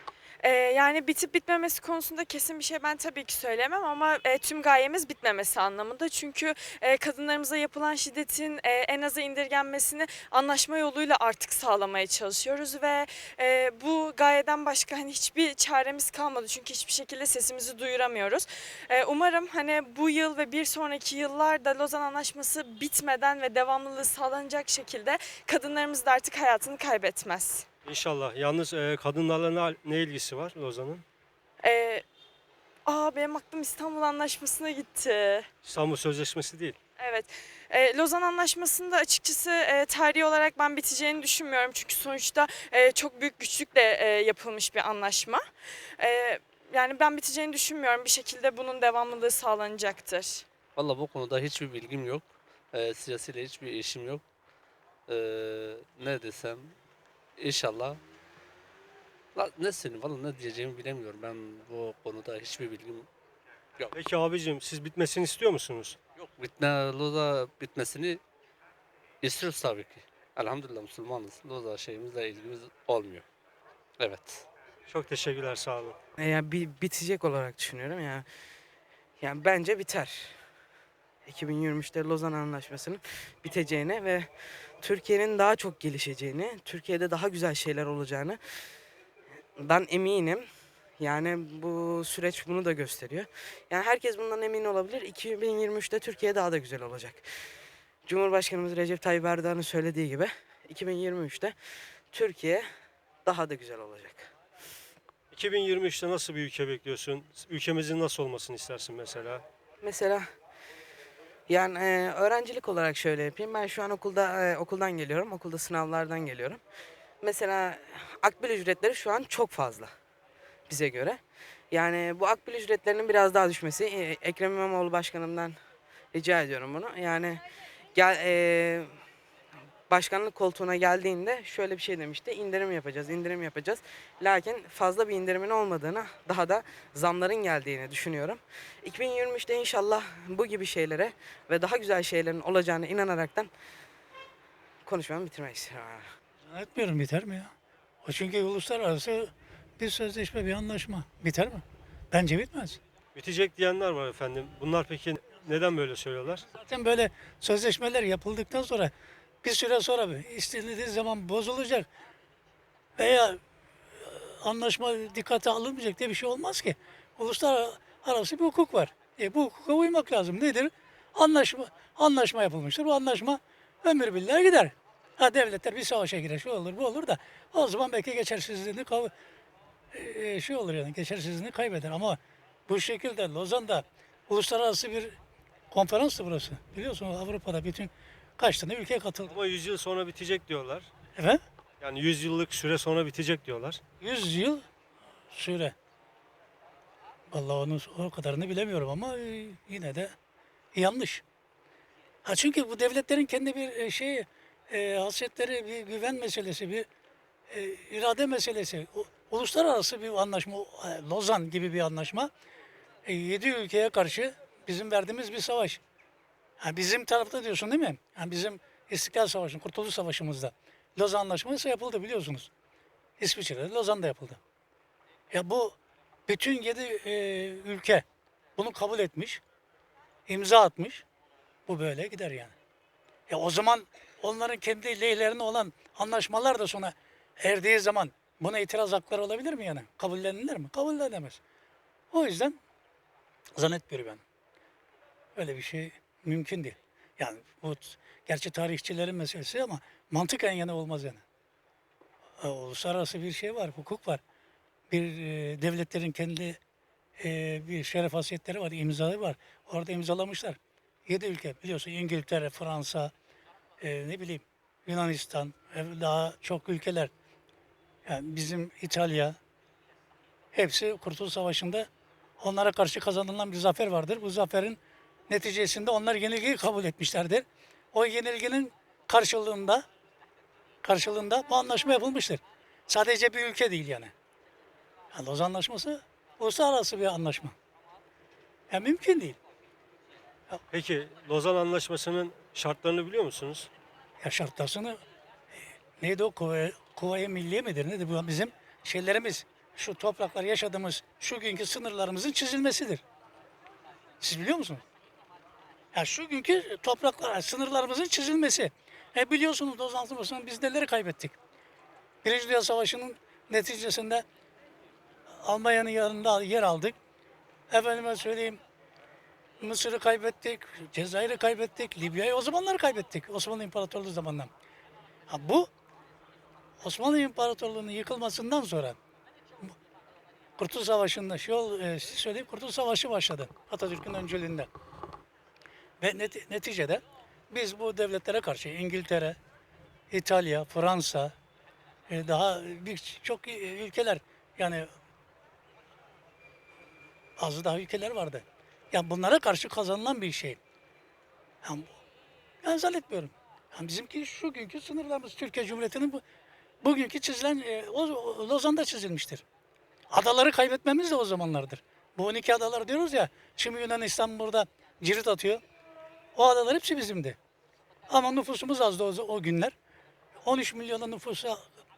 Ee, yani bitip bitmemesi konusunda kesin bir şey ben tabii ki söylemem ama e, tüm gayemiz bitmemesi anlamında. Çünkü e, kadınlarımıza yapılan şiddetin e, en aza indirgenmesini anlaşma yoluyla artık sağlamaya çalışıyoruz ve e, bu gayeden başka hani hiçbir çaremiz kalmadı. Çünkü hiçbir şekilde sesimizi duyuramıyoruz. E, umarım hani bu yıl ve bir sonraki yıllarda Lozan Anlaşması bitmeden ve devamlılığı sağlanacak şekilde kadınlarımız da artık hayatını kaybetmez. İnşallah. Yalnız e, kadınlarla ne, ne ilgisi var Lozan'ın? Ee, aa benim aklım İstanbul Anlaşması'na gitti. İstanbul Sözleşmesi değil. Evet. Ee, Lozan Anlaşması'nda açıkçası e, tarihi olarak ben biteceğini düşünmüyorum. Çünkü sonuçta e, çok büyük güçlükle e, yapılmış bir anlaşma. E, yani ben biteceğini düşünmüyorum. Bir şekilde bunun devamlılığı sağlanacaktır. Valla bu konuda hiçbir bilgim yok. Ee, siyasiyle hiçbir işim yok. Ee, ne desem inşallah. La, ne söyleyeyim valla ne diyeceğimi bilemiyorum. Ben bu konuda hiçbir bilgim Peki abicim siz bitmesini istiyor musunuz? yok. Bitme, Loza bitmesini istiyoruz tabii ki. Elhamdülillah Müslümanız. Loza şeyimizle ilgimiz olmuyor. Evet. Çok teşekkürler. Sağ olun. E, Yani bi- bitecek olarak düşünüyorum ya. Yani bence biter. 2023'te Lozan Anlaşması'nın biteceğine ve Türkiye'nin daha çok gelişeceğini, Türkiye'de daha güzel şeyler olacağını dan eminim. Yani bu süreç bunu da gösteriyor. Yani herkes bundan emin olabilir. 2023'te Türkiye daha da güzel olacak. Cumhurbaşkanımız Recep Tayyip Erdoğan'ın söylediği gibi 2023'te Türkiye daha da güzel olacak. 2023'te nasıl bir ülke bekliyorsun? Ülkemizin nasıl olmasını istersin mesela? Mesela yani e, öğrencilik olarak şöyle yapayım. Ben şu an okulda e, okuldan geliyorum. Okulda sınavlardan geliyorum. Mesela akbil ücretleri şu an çok fazla bize göre. Yani bu akbil ücretlerinin biraz daha düşmesi e, Ekrem İmamoğlu başkanımdan rica ediyorum bunu. Yani gel e, başkanlık koltuğuna geldiğinde şöyle bir şey demişti. indirim yapacağız, indirim yapacağız. Lakin fazla bir indirimin olmadığını, daha da zamların geldiğini düşünüyorum. 2023'te inşallah bu gibi şeylere ve daha güzel şeylerin olacağına inanaraktan konuşmamı bitirmek istiyorum. Etmiyorum biter mi ya? O çünkü uluslararası bir sözleşme, bir anlaşma. Biter mi? Bence bitmez. Bitecek diyenler var efendim. Bunlar peki neden böyle söylüyorlar? Zaten böyle sözleşmeler yapıldıktan sonra bir süre sonra istenildiği zaman bozulacak veya e, anlaşma dikkate alınmayacak diye bir şey olmaz ki. Uluslararası bir hukuk var. E, bu hukuka uymak lazım. Nedir? Anlaşma anlaşma yapılmıştır. Bu anlaşma ömür billah gider. Ha devletler bir savaşa girer, şu olur, bu olur da o zaman belki geçersizliğini kav- e, şey olur yani geçersizliğini kaybeder ama bu şekilde Lozan'da uluslararası bir konferanstı burası. Biliyorsunuz Avrupa'da bütün kaç tane ülke katıldı. Ama 100 yıl sonra bitecek diyorlar. Efendim? Yani 100 yıllık süre sonra bitecek diyorlar. 100 yıl süre. Vallahi onun o kadarını bilemiyorum ama e, yine de yanlış. Ha çünkü bu devletlerin kendi bir şey e, hasretleri, bir güven meselesi, bir e, irade meselesi. Uluslararası bir anlaşma, e, Lozan gibi bir anlaşma. E, 7 ülkeye karşı bizim verdiğimiz bir savaş. Ha, bizim tarafta diyorsun değil mi? Ha, bizim İstiklal Savaşı'nın, Kurtuluş Savaşı'mızda Lozan Anlaşması yapıldı biliyorsunuz. İsviçre'de Lozan'da yapıldı. Ya bu bütün yedi e, ülke bunu kabul etmiş, imza atmış. Bu böyle gider yani. Ya o zaman onların kendi lehlerine olan anlaşmalar da sona erdiği zaman buna itiraz hakları olabilir mi yani? Kabullenilir mi? Kabullenemez. O yüzden zannetmiyorum ben. Öyle bir şey mümkün değil. Yani bu gerçi tarihçilerin meselesi ama mantıken yana olmaz yani. E, Uluslararası bir şey var, hukuk var. Bir e, devletlerin kendi e, bir şeref hasiyetleri var, imzaları var. Orada imzalamışlar. Yedi ülke biliyorsun İngiltere, Fransa, e, ne bileyim Yunanistan, e, daha çok ülkeler. Yani bizim İtalya, hepsi Kurtuluş Savaşı'nda onlara karşı kazanılan bir zafer vardır. Bu zaferin neticesinde onlar yenilgiyi kabul etmişlerdir. O yenilginin karşılığında karşılığında bu anlaşma yapılmıştır. Sadece bir ülke değil yani. yani Lozan Anlaşması uluslararası bir anlaşma. Yani mümkün değil. Peki Lozan Anlaşması'nın şartlarını biliyor musunuz? Ya şartlasını e, neydi o Kuvayi, Kuvayi Milliye midir? Nedir bu bizim şeylerimiz? Şu topraklar yaşadığımız şu günkü sınırlarımızın çizilmesidir. Siz biliyor musunuz? Ya şu günkü topraklar, sınırlarımızın çizilmesi. E biliyorsunuz Lozan Anlaşması'nın biz neleri kaybettik? Birinci Dünya Savaşı'nın neticesinde Almanya'nın yanında yer aldık. Efendime söyleyeyim Mısır'ı kaybettik, Cezayir'i kaybettik, Libya'yı o zamanlar kaybettik. Osmanlı İmparatorluğu zamanından. Ha, bu Osmanlı İmparatorluğu'nun yıkılmasından sonra Kurtuluş Savaşı'nda şu yol, e, söyleyeyim Kurtuluş Savaşı başladı Atatürk'ün öncülüğünde. Ve neti- neticede biz bu devletlere karşı İngiltere, İtalya, Fransa, e, daha birçok ülkeler yani az daha ülkeler vardı. Yani bunlara karşı kazanılan bir şey. Yani, ben zannetmiyorum. Yani bizimki şu günkü sınırlarımız Türkiye Cumhuriyeti'nin bu, bugünkü çizilen e, o Lozan'da çizilmiştir. Adaları kaybetmemiz de o zamanlardır. Bu 12 adalar diyoruz ya, şimdi Yunanistan burada cirit atıyor. O adalar hepsi bizimdi. Ama nüfusumuz azdı o, o günler. 13 milyona nüfusa